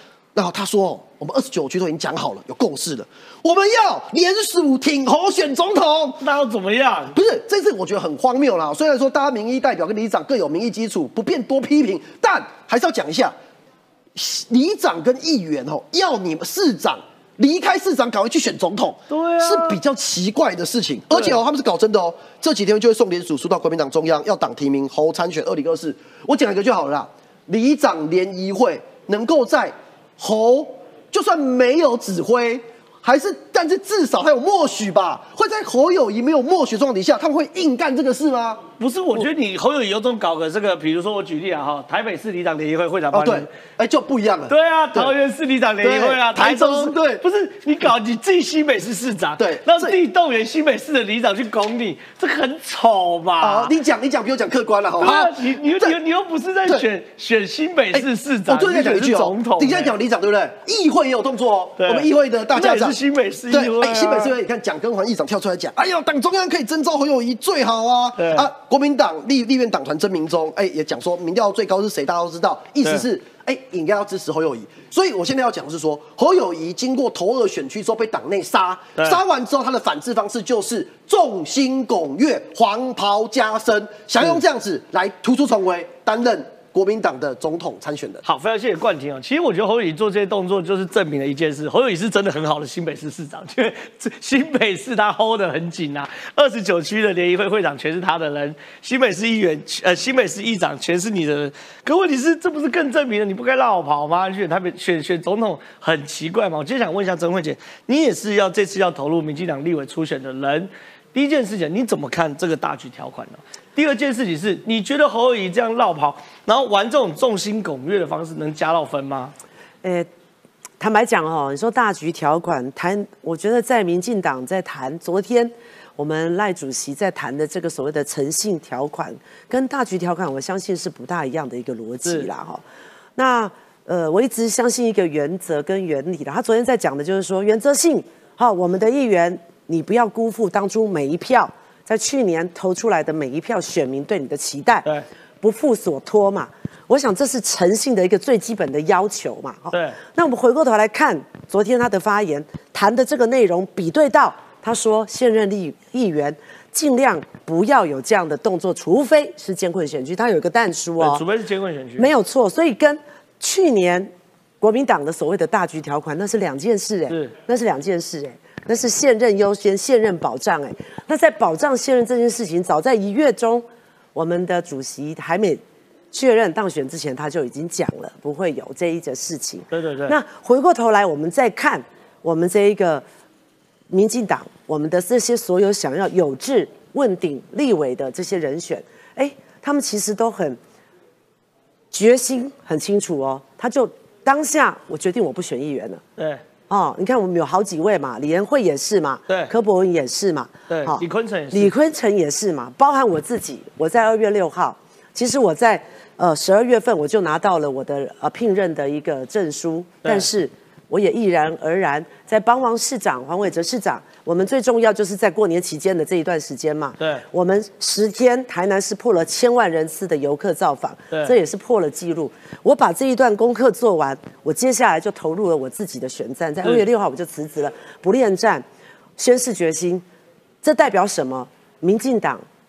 然后他说：“哦，我们二十九区都已经讲好了，有共识了，我们要联署挺侯选总统。”那又怎么样？不是这次我觉得很荒谬啦。虽然说大家民意代表跟里长各有民意基础，不便多批评，但还是要讲一下，里长跟议员哦，要你们市长离开市长，赶快去选总统，对啊是比较奇怪的事情。而且哦，他们是搞真的哦，这几天就会送联署书到国民党中央，要党提名侯参选二零二四。我讲一个就好了啦，里长联谊会能够在侯就算没有指挥。还是，但是至少他有默许吧？会在侯友谊没有默许状况底下，他们会硬干这个事吗？不是，我觉得你侯友宜有种搞个这个，比如说我举例啊哈，台北市里长联谊会会长哦，啊帮你对，哎，就不一样了。对啊，桃园市里长联谊会啊，对台中市对不是你搞你自己新北市市长，对让这地动员新北市的里长去拱你，这个很丑好吧，？哦你讲，你讲，比我讲客观了，好对吗啊，？你你又这你又你又不是在对选选新北市市长，我最后再讲一句你选哦，总统，欸你现在讲里长对不对？议会也有动作哦，对我们议会的大家那长也是新北市议会啊对，哎新北市议会，你看蒋根环议长跳出来讲，哎呦，党中央可以征召侯友谊最好啊对，啊，国民党立立院党团曾明忠，哎，也讲说民调最高是谁，大家都知道，意思是。哎，应该要支持侯友谊，所以我现在要讲的是说，侯友谊经过投二选区之后被党内杀，对杀完之后他的反制方式就是众星拱月、黄袍加身，想用这样子来突出重围，担任国民党的总统参选人。好，非常谢谢冠廷啊。其实我觉得侯友宜做这些动作，就是证明了一件事：侯友宜是真的很好的新北市市长，因为这新北市他 hold 得很紧啊。二十九区的联谊会会长全是他的人，新北市议员呃新北市议长全是你的人。可问题是，这不是更证明了你不该绕跑吗？选台北选选总统很奇怪嘛。我今天想问一下曾慧姐，你也是要这次要投入民进党立委初选的人，第一件事情你怎么看这个大局条款呢？第二件事情是，你觉得侯友宜这样绕跑，然后玩这种众星拱月的方式，能加到分吗？呃，坦白讲哦，你说大局条款谈，我觉得在民进党在谈，昨天我们赖主席在谈的这个所谓的诚信条款，跟大局条款，我相信是不大一样的一个逻辑啦哈。那呃，我一直相信一个原则跟原理的，他昨天在讲的就是说原则性，好、我们的议员你不要辜负当初每一票在去年投出来的每一票选民对你的期待，对不负所托嘛。我想这是诚信的一个最基本的要求嘛。哦对那我们回过头来看昨天他的发言谈的这个内容，比对到他说现任立议员尽量不要有这样的动作，除非是艰困选区，他有一个淡书哦对，，除非是监管选区。没有错。所以跟去年国民党的所谓的大局条款，那是两件事哎、是那是两件事哎、那是现任优先、现任保障哎、那在保障现任这件事情，早在一月中，我们的主席还没确认当选之前，他就已经讲了，不会有这一件事情。对对对那回过头来，我们再看我们这一个民进党，我们的这些所有想要有志问鼎立委的这些人选，哎，他们其实都很决心很清楚哦，他就当下我决定我不选议员了。对哦，你看我们有好几位嘛，李延慧也是嘛，对柯博文也是嘛，对好李坤城也是李坤城也是嘛，包含我自己，我在二月六号，其实我在呃十二月份我就拿到了我的呃聘任的一个证书，对但是我也毅然而然在帮王市长、黄伟哲市长，我们最重要就是在过年期间的这一段时间嘛，对我们十天台南是破了千万人次的游客造访，对这也是破了记录。我把这一段功课做完，我接下来就投入了我自己的选战，在嗯二月六号我就辞职了，不恋战，宣誓决心。这代表什么？民进党